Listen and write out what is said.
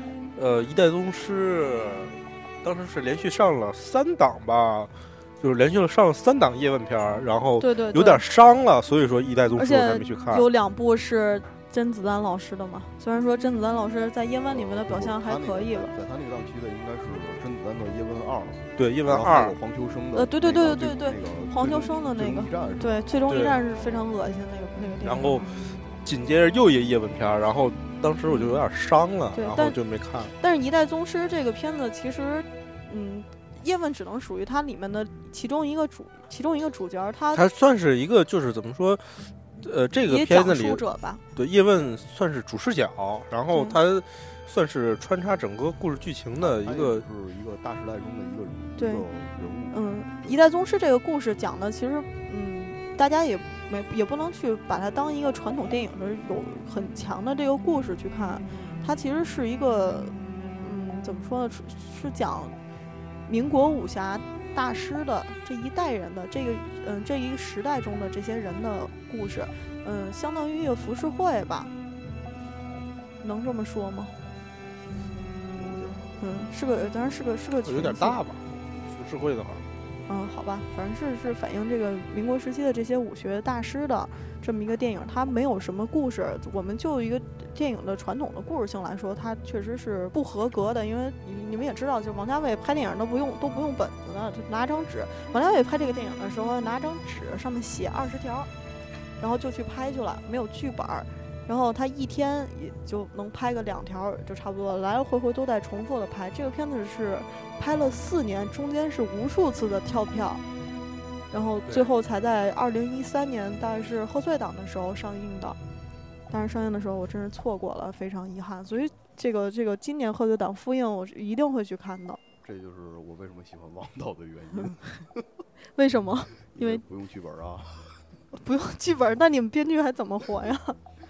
呃，一代宗师当时是连续上了三档吧，就是连续上了三档叶问片儿，然后对对对，有点伤了，所以说一代宗师而我且才没去看。有两部是甄子丹老师的嘛。虽然说甄子丹老师在《叶问》里面的表哦现还可以吧。在他那个档期的应该是甄子丹的《叶问二》，对，叶问然后还二有，黄秋生的那个最。呃对对对对对对那个黄秋生的那最个终一战是吧对，最终一对战是非常恶心那个那个电影。然后紧接着又一个叶问片儿，然后当时我就有点伤了，对然后但啊就没看。但是《一代宗师》这个片子其实，嗯，叶问只能属于它里面的其中一个主，其中一个主角，他它算是一个就是怎么说，呃，这个也片讲子里述者吧，对叶问算是主视角，然后嗯它算是穿插整个故事剧情的一个他也是一个大时代中的一个人一对个人物。嗯，《一代宗师》这个故事讲的其实，嗯，大家也没也不能去把它当一个传统电影的有很强的这个故事去看，它其实是一个，嗯，怎么说呢，是是讲民国武侠大师的这一代人的这个，嗯，这一个时代中的这些人的故事，嗯，相当于一个浮世绘吧，能这么说吗？嗯，是个，当然是个是个群有点像大吧，浮世绘的话，嗯，好吧，反正是是反映这个民国时期的这些武学大师的这么一个电影，它没有什么故事。我们就一个电影的传统的故事性来说，它确实是不合格的。因为你你们也知道，就是王家卫拍电影都不用都不用本子的，就拿张纸。王家卫拍这个电影的时候，拿张纸上面写二十条，然后就去拍去了，没有剧本儿。然后他一天也就能拍个两条儿就差不多了，来来回回都在重复的拍。这个片子是拍了四年，中间是无数次的跳票，然后最对后才在二零一三年，大概是贺岁档的时候上映的。但是上映的时候我真是错过了，非常遗憾。所以这个这个今年贺岁档复映，我是一定会去看的。这就是我为什么喜欢王导的原因，为什么？ 因为不用剧本啊，不用剧本，那你们编剧还怎么活呀？